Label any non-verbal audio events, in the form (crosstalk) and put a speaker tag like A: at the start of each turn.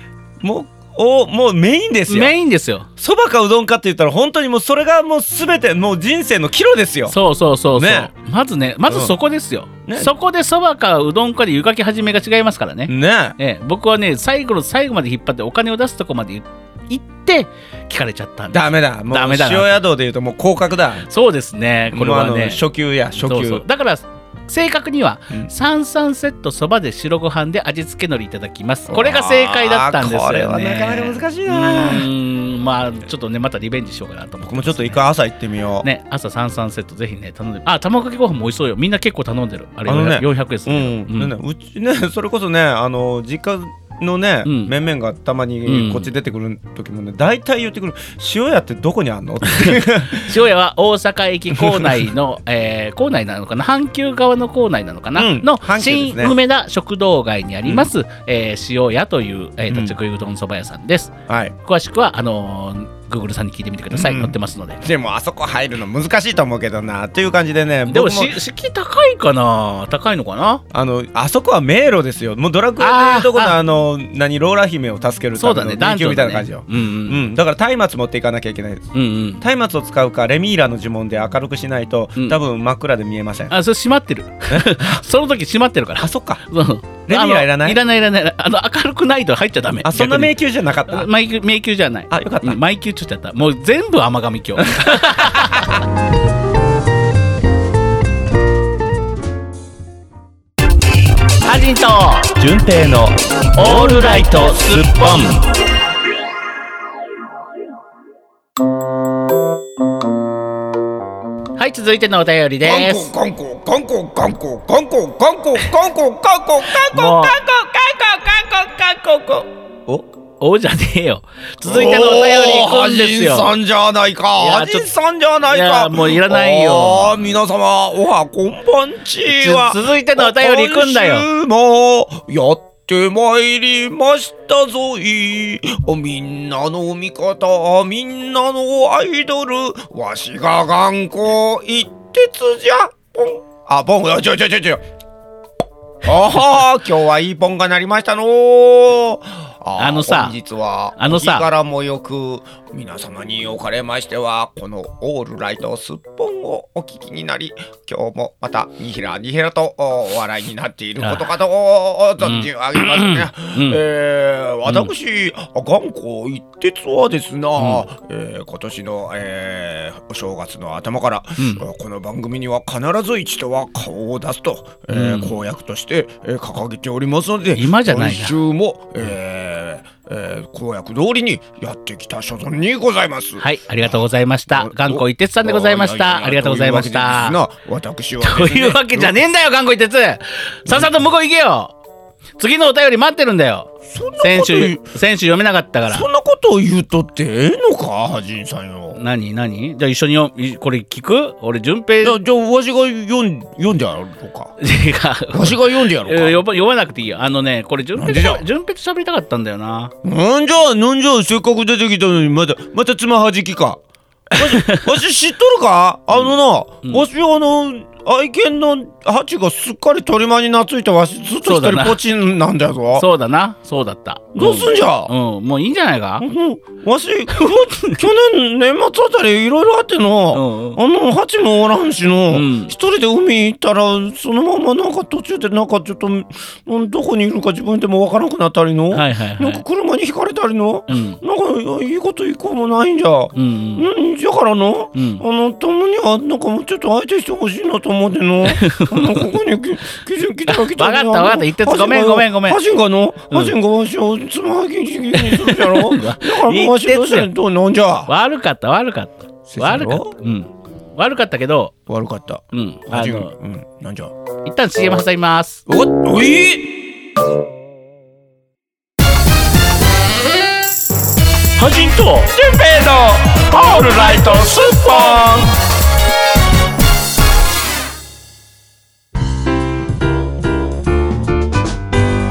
A: もうおもうメインで
B: う
A: す
B: ん、
A: よ
B: メインですよ
A: そばかうどんかって言ったら本当にもうそれがもう全てもう人生の岐路ですよ
B: そうそうそうそう、
A: ね
B: まずねまずそこですよ、
A: うんね
B: そこでそばかうどんかで湯かき始めが違いますからね、
A: ね
B: ええ、僕はね最後の最後まで引っ張ってお金を出すとこまで行って聞かれちゃったんです
A: ダメだもう
B: ダメだな
A: 塩宿で言うともう降格だ
B: そうですねこれ
A: も
B: は
A: うあの
B: ね
A: 初級や初級
B: そうそうだから正確には
A: うん
B: 三三セットそばで白ご飯で味付け海苔いただきますこれが正解だったんですよね
A: あーこれはなかなか難しいな
B: うーんまあちょっとねまたリベンジしようかなと思っ
A: 僕
B: て
A: もちょっと一回朝行ってみよう、
B: ね朝三三セットぜひね頼んであ卵かけご飯も美味しそうよみんな結構頼んでるあれ
A: あのね
B: 400円です
A: う
B: ね
A: ん、
B: うん
A: ねうちね (laughs) それこそねあの実家のね、
B: うん
A: 面々がたま
B: う
A: に
B: ん
A: こっち出てくる時もね大体言ってくる「塩屋ってどこにあんの?」って
B: (laughs) 塩屋は大阪駅構内
A: (laughs)
B: の、えー構内なのかな阪急側の構内なのかな、
A: うん
B: の
A: 阪急です
B: 新
A: ね
B: 梅田食堂街にあります、えー塩屋という、えー立ち食いうどんそば屋さんです、
A: はい
B: 詳しくはあのー Google さんに聞いてみてください、
A: うん
B: 載ってますので
A: でもあそこ入るの難しいと思うけどなという感じでね
B: でも
A: 僕
B: し敷居高いかな高いのかな
A: あのあそこは迷路ですよもうドラクエでいうとこの
B: あ
A: あ
B: ー
A: の何ローラ姫を助ける
B: そ
A: た
B: うだ
A: めの
B: ね
A: 迷
B: 男
A: 宮
B: 女
A: みたいな感じよ、
B: うん
A: う
B: うん
A: ん、だから松明持っていかなきゃいけないです
B: うんうん
A: 松明を使うかレミーラの呪文で明るくしないと、
B: うん
A: 多分真っ暗で見えませんあ
B: あそれ閉ま
A: (laughs)
B: ってるその時閉まってるから
A: そっか
B: そう
A: レミーラいらない
B: あのいらないいらないあの明るくないと入っちゃダメ
A: あそんな
B: 逆に
A: 迷宮じゃなかった
B: 迷宮迷宮じゃない
A: あよかった
B: うん迷宮ちょっとやったもう全部甘神
A: (laughs)
B: 教ハジンと
A: 順平の
B: オールライトスッポンはい続いてのお便りです
A: コンココンココンココンココンココンココンココンココンコ
B: もう
A: お
B: おじゃねえよ続いてのお便り行くんですよ
A: おーハジンさんじゃないか
B: いや
A: ハジンさんじゃない
B: ちょっとい
A: か
B: やもういらないよ
A: あー皆様おはこんばんちは
B: つ続いてのお便り行くんだよ
A: 今週もやってまいりましたぞいおみんなの味方みんなのアイドルわしが頑固一徹じゃポンあポンあちょちょちょちょああ今日はいいポンがなりましたのーあー
B: あのさ
A: 本日は
B: あのさ
A: お日柄もよく皆様におかれましてはこのオールライトすっぽんをお聞きになり今日もまたにひらにひらとおお笑いになっていることかとお存じ上げますね、
B: うん
A: えー私、頑固一徹はですな、えー今年の、えーお正月の頭から、
B: うん
A: この番組には必ず一度は顔を出すと、えー
B: うん
A: 公約として、えー掲げておりますので
B: 今じゃないな
A: 今週も、えーえー公約通りにやってきた所存にございます。
B: はい、ありがとうございました。頑固一徹さんでございまし
A: やや
B: た。
A: や
B: ありがとうございました。
A: というわけでですな私は
B: というわけじゃねえんだよ、頑固一徹さっさと向こう行けよ次のお便り待ってるんだよ
A: そんなこと
B: 先週、先週読めなかったから
A: そ。んなことを言うとってええのかハジンさんよ。
B: 何何じゃあ一緒によいこれ聞く俺、順
A: じゃ
B: 平。
A: あじゃあわしが読ん読んでやろうか。
B: 違
A: わしが読んでやろうか。
B: う。呼ば呼ばなくていいよ。あのね、これ順
A: なんで
B: 平
A: じ
B: と
A: ゃ
B: 順平と喋りたかったんだよな。
A: なんじゃなんじゃせっかく出てきたのにまたまたつまはじきか。わ
B: (laughs)
A: しわし知っとるかあのな、
B: うん
A: わしあの愛犬のハチがすっかり鳥間に懐いてわしずっと
B: そう
A: 一
B: だな
A: 人ぽちなんだぞ。
B: そうだな、そうだった。
A: どうすんじゃ、
B: うん、うんもういいんじゃないか
A: うんわし去年年末あたりいろいろあっての。
B: うん
A: あのハチもおらんしの、
B: うん
A: 一人で海行ったらそのままなんか途中でなんかちょっとうんどこにいるか自分でもわからなくなったりの、
B: はいはいは
A: なんか
B: い。
A: 車にひかれたりの、
B: うん。
A: なんかいいこといこうもないんじゃ。
B: うんうん。
A: うん、だからの、
B: うん
A: あの、たまには、なんかもうちょっと相手してほしいなと思って
B: (laughs)
A: の、あの、ここにき、きじゅ来たら来た
B: わかったわかった言ってたごめんごめんごめん
A: ハジンがの、
B: うん
A: ハジンがわしをつまはぎにするじゃろ
B: (laughs)
A: だからもうわし
B: 言
A: ど
B: っ
A: うし
B: て
A: たてどうなんじゃ
B: 悪かった悪かった
A: 先生
B: 悪
A: の
B: かった、うん、悪かったけど、
A: 悪かった。
B: うん、
A: ハ
B: あ
A: ジン、
B: の
A: うん、なんじゃお、
B: 一旦 CM 挟みます
A: おい
B: ハジンとジュンペイのオールライトスッポン